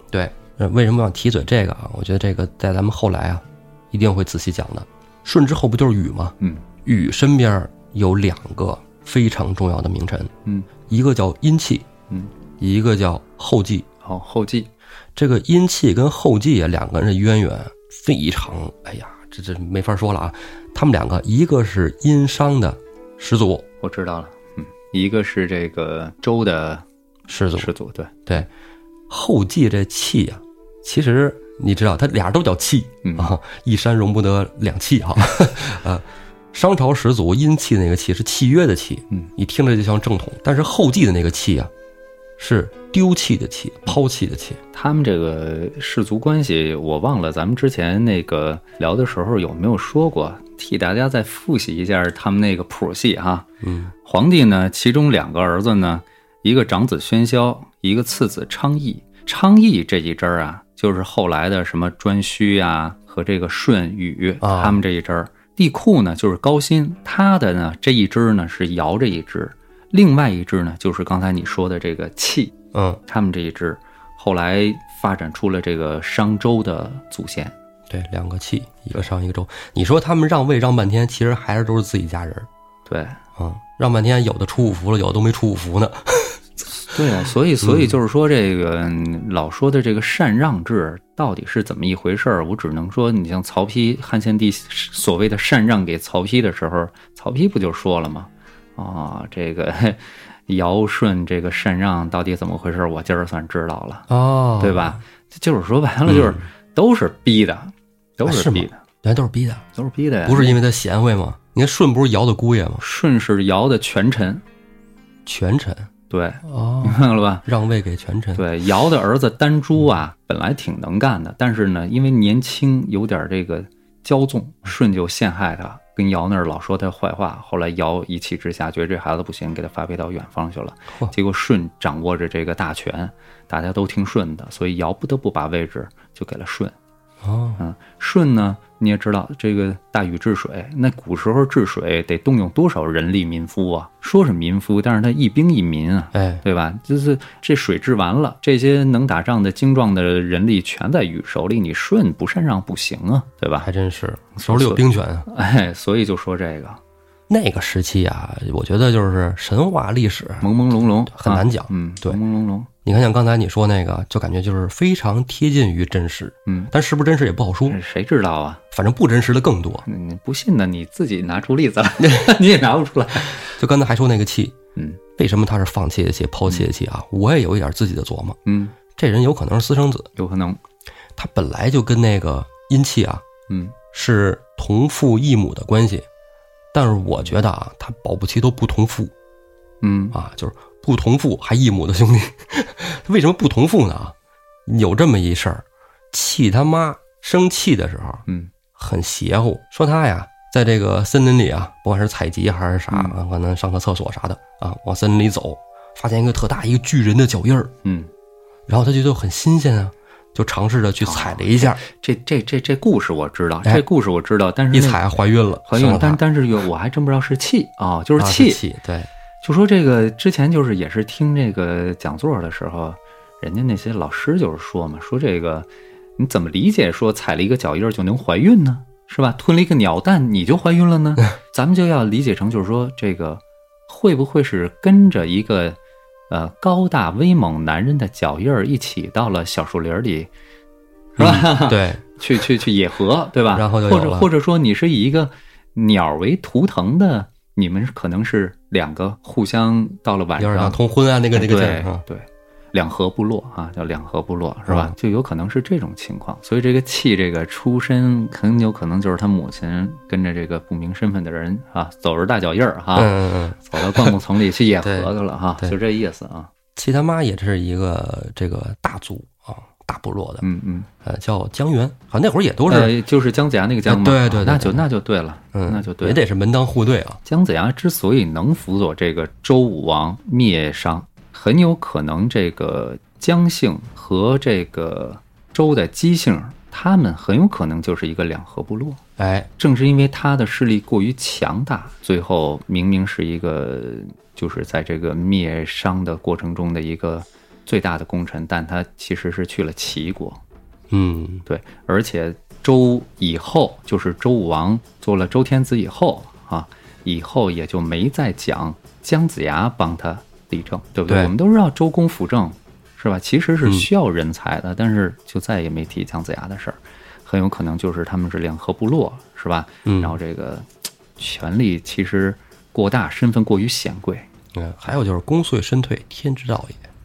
对，呃为什么要提嘴这个啊？我觉得这个在咱们后来啊，一定会仔细讲的。舜之后不就是禹吗？嗯禹身边儿有两个非常重要的名臣，嗯。一个叫殷契，嗯，一个叫后稷。好，后继，这个阴气跟后继啊两个人的渊源非常，哎呀，这这没法说了啊。他们两个，一个是殷商的始祖，我知道了，嗯，一个是这个周的始祖始祖，对，对，后继这气呀、其实你知道，它俩都叫气嗯啊，一山容不得两气哈。 呃，商朝始祖殷气那个气是契约的气，嗯，你听着就像正统，但是后继的那个气啊，是丢弃的弃，抛弃的弃。他们这个氏族关系，我忘了咱们之前那个聊的时候有没有说过，替大家再复习一下他们那个谱系哈。嗯，皇帝呢，其中两个儿子呢，一个长子宣萧，一个次子昌邑。昌邑这一支儿啊，就是后来的什么颛顼啊和这个舜禹啊他们这一支儿。帝喾呢就是高辛，他的呢这一支呢是尧这一支，另外一支呢就是刚才你说的这个契。嗯，他们这一支，后来发展出了这个商周的祖先。对，两个气，一个商一个周。你说他们让位让半天，其实还是都是自己家人对，啊、嗯让半天有的出五福了，有的都没出五福呢。对啊， 所以所以就是说，这个嗯老说的这个禅让制到底是怎么一回事儿？我只能说，你像曹丕汉献帝所谓的禅让给曹丕的时候，曹丕不就说了吗？啊、这个 尧舜这个禅让到底怎么回事儿？我今儿算知道了，哦，对？吧？就是说白了，就是嗯都是逼的，都是吗逼的，人家都是逼的，啊都是逼的呀。不是因为他贤惠吗？你看舜不是尧的姑爷吗？舜是尧的权臣，权臣对， 哦你，看了吧？让位给权臣。对，尧的儿子丹朱啊，本来挺能干的，但是呢，因为年轻有点这个骄纵，舜就陷害他，跟尧那儿老说他坏话。后来尧一气之下，觉得这孩子不行，给他发配到远方去了嚯。结果舜掌握着这个大权，大家都听舜的，所以尧不得不把位置就给了舜。哦，嗯，舜呢，你也知道这个大禹治水，那古时候治水得动用多少人力民夫啊？说是民夫，但是他一兵一民啊，哎，对吧？就是这水治完了，这些能打仗的精壮的人力全在禹手里，你舜不禅让不行啊，对吧？还真是手里有兵权啊。哎，所以就说这个那个时期啊，我觉得就是神话历史。朦朦胧胧很难讲啊嗯，对朦朦胧胧，你看，像刚才你说那个，就感觉就是非常贴近于真实，嗯，但是不是真实也不好说，谁知道啊？反正不真实的更多。你你不信呢，你自己拿出例子来， 你也拿不出来。就刚才还说那个气，嗯为什么他是放弃的气、抛弃的气啊？我也有一点自己的琢磨，嗯，这人有可能是私生子，有可能，他本来就跟那个阴气啊嗯，是同父异母的关系，但是我觉得啊，他保不齐都不同父，嗯，啊，就是不同父还异母的兄弟。 为什么不同父呢？啊，有这么一事儿，气他妈生气的时候嗯，很邪乎，说他呀，在这个森林里啊，不管是采集还是啥，嗯可能上个厕所啥的啊，往森林里走，发现一个特大一个巨人的脚印儿，嗯，然后他觉得很新鲜啊，就尝试着去踩了一下，这这这这故事我知道，哎这故事我知道，但是一那踩怀孕了，怀生孕了，但他但是有我还真不知道是气啊，就是啊气是，气， 对，就说这个之前就是也是听这个讲座的时候，人家那些老师就是说嘛，说这个你怎么理解说踩了一个脚印儿就能怀孕呢？是吧？吞了一个鸟蛋你就怀 孕了呢？咱们就要理解成就是说这个会不会是跟着一个呃高大威猛男人的脚印儿一起到了小树林儿里，是吧？嗯对，去 去去野河，对吧？然后就有或者了或者说你是以一个鸟为图腾的，你们可能是两个互相到了晚有点像上，通婚啊那个那个劲对儿啊，对，两河部落啊，叫两河部落是吧嗯？就有可能是这种情况，所以这个气这个出身很有可能就是他母亲跟着这个不明身份的人啊，走着大脚印儿哈、嗯嗯嗯。 走到灌木丛里去野对河去了哈、对就这意思啊，其他妈也是一个这个大族啊，大部落的，嗯嗯，呃，叫江源，好像那会儿也都不是，就是姜子牙那个姜嘛，哎对对对那就那就对了，嗯，哎那就对也了。得是门当户对啊，姜子牙之所以能辅佐这个周武王灭商，很有可能这个姜姓和这个周的姬姓，他们很有可能就是一个两河部落。哎，正是因为他的势力过于强大，最后明明是一个就是在这个灭商的过程中的一个最大的功臣，但他其实是去了齐国。嗯，对，而且周以后就是周武王做了周天子以后啊，以后也就没再讲姜子牙帮他理政，对不对？对嗯我们都知道周公辅政，是吧？其实是需要人才的，但是就再也没提姜子牙的事儿，很有可能就是他们是两河部落，是吧？嗯然后这个权力其实过大，身份过于显贵。嗯，还有就是功遂身退，天之道也。